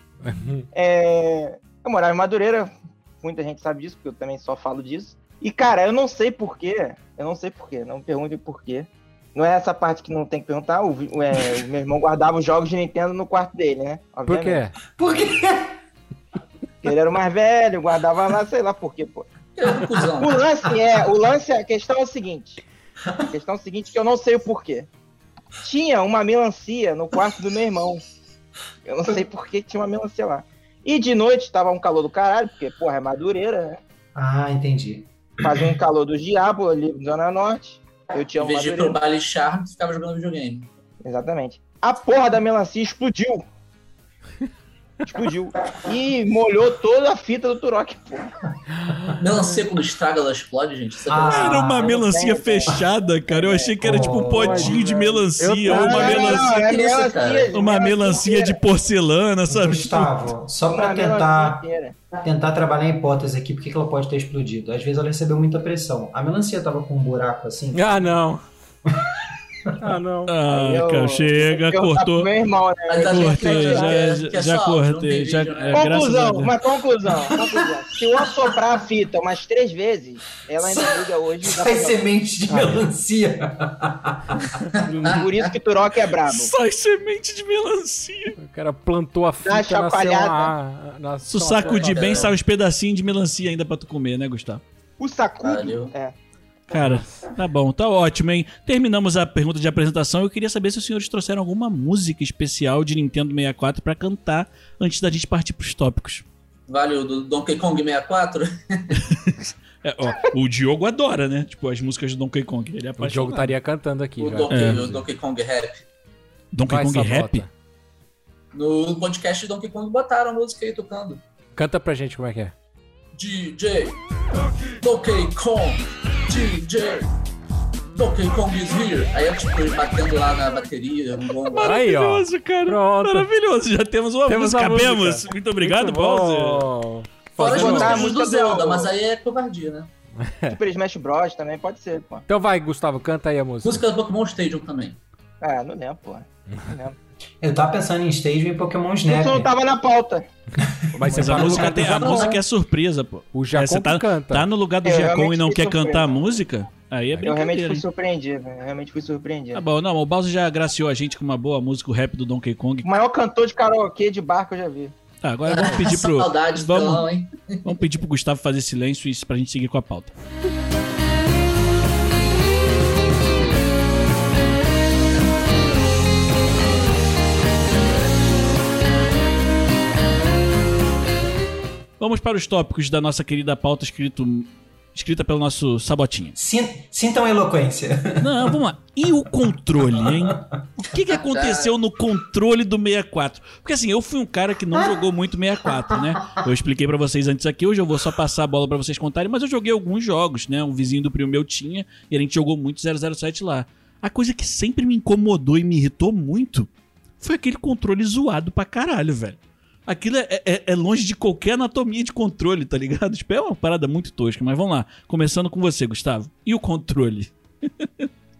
É, eu morava em Madureira, muita gente sabe disso, porque eu também só falo disso. E, cara, eu não sei porquê, eu não sei porquê, não me perguntem porquê. Não é essa parte que não tem que perguntar. O, vi- o, é, o meu irmão guardava os jogos de Nintendo no quarto dele, né? Por Obviamente. quê? Por quê? Porque Ele era o mais velho, guardava lá, sei lá por quê, pô. Ele é um cuzão. O lance é, o lance, é- a questão é o seguinte. A questão é o seguinte que eu não sei o porquê. Tinha uma melancia no quarto do meu irmão. Eu não sei por que tinha uma melancia lá. E de noite tava um calor do caralho, porque, porra, é madureira, né? Ah, entendi. Fazia um calor do diabo ali na Zona Norte. Eu tinha Em uma vez de ir pro madureira. baile charme, ficava jogando videogame. Exatamente. A porra da melancia explodiu. Explodiu. E molhou toda a fita do Turok, pô. Melancia quando estraga, ela explode, gente. Isso é Ah, melancia. Era uma eu melancia tenho, cara. fechada, cara. Eu achei que era tipo um Oh, potinho de eu- melancia, eu- ou uma Não, não, não, melancia, é que isso, cara? de uma melancia de porcelana, sabe? Gustavo, só pra É Uma tentar, melancia. tentar trabalhar a hipótese aqui, por que que ela pode ter explodido? Às vezes ela recebeu muita pressão. A melancia tava com um buraco assim. é. Ah, não. ah, não. Ah, Eu- cara, chega, eu tava com cortou. Meu irmão, né? Mas a gente Cortei, tem que já- ver já- que é já só áudio, não cortei, tem já- vídeo, né? é. graças a conclusão, Deus. uma conclusão, conclusão. Se eu assoprar a fita umas três vezes, ela ainda liga hoje. dá pra Sai semente de Ah, melancia. jogar. Por isso que Turok é brabo. Sai semente de melancia. O cara plantou a fita, nasceu chacoalhada. uma... nasceu Se uma- saco de não. bem, sai uns pedacinhos de melancia ainda pra tu comer, né, Gustavo? O sacudo. Valeu. É. Cara, tá bom, tá ótimo, hein? Terminamos a pergunta de apresentação. Eu queria saber se os senhores trouxeram alguma música especial de Nintendo 64 pra cantar antes da gente partir pros tópicos. Vale o do Donkey Kong 64? É, ó, o Diogo adora, né? Tipo, as músicas do Donkey Kong. Ele é O jogo apaixonado. estaria cantando aqui. o, já. Donkey, É. o Donkey Kong Rap. Donkey Vai, Kong Savota. Rap? No podcast de Donkey Kong botaram a música aí tocando. Canta pra gente como é que é. DJ Donkey Kong DJ Donkey Kong is here Aí eu tipo ele batendo lá na bateria um no gongo. Aí, ó. Maravilhoso, cara. Pronto. Maravilhoso. Já temos uma Temos música. a música. Cabemos. Muito obrigado, Muito Bowser. bom. Fora as Fazendo- botar a músicas do música Zelda, do- mas aí é covardia, né? É. Super Smash Bros. também pode ser, pô. Então vai, Gustavo, canta aí a música. Música do Pokémon Stadium também. Ah, não lembro, pô. Não lembro. Eu tava pensando em Stage e Pokémon Snap. É. Isso não tava na pauta. Mas Mas a Não, música, cara, tem, a não. música é surpresa, pô. O Jacon É, você tá, que canta. tá no lugar do É, eu Jacon e realmente não fui quer surpreso. cantar a música? Aí é Eu realmente brincadeira. fui hein? surpreendido. Eu realmente fui surpreendido. Tá bom, não, o Bowser já agraciou a gente com uma boa música, o rap do Donkey Kong. O maior cantor de karaokê de bar que eu já vi. Tá, agora vamos pedir pro. Saudades vamos- então, hein? Vamos pedir pro Gustavo fazer silêncio e isso pra gente seguir com a pauta. Vamos para os tópicos da nossa querida pauta escrito, escrita pelo nosso Sabotinha. Sin- Sintam a eloquência. Não, vamos lá. E o controle, hein? O que, que aconteceu no controle do 64? Porque assim, eu fui um cara que não jogou muito 64, né? Eu expliquei pra vocês antes aqui, hoje eu vou só passar a bola pra vocês contarem, mas eu joguei alguns jogos, né? Um vizinho do primo meu tinha, e a gente jogou muito 007 lá. A coisa que sempre me incomodou e me irritou muito foi aquele controle zoado pra caralho, velho. Aquilo é, é- é longe de qualquer anatomia de controle, tá ligado? Tipo, é uma parada muito tosca, mas vamos lá. Começando com você, Gustavo. E o controle?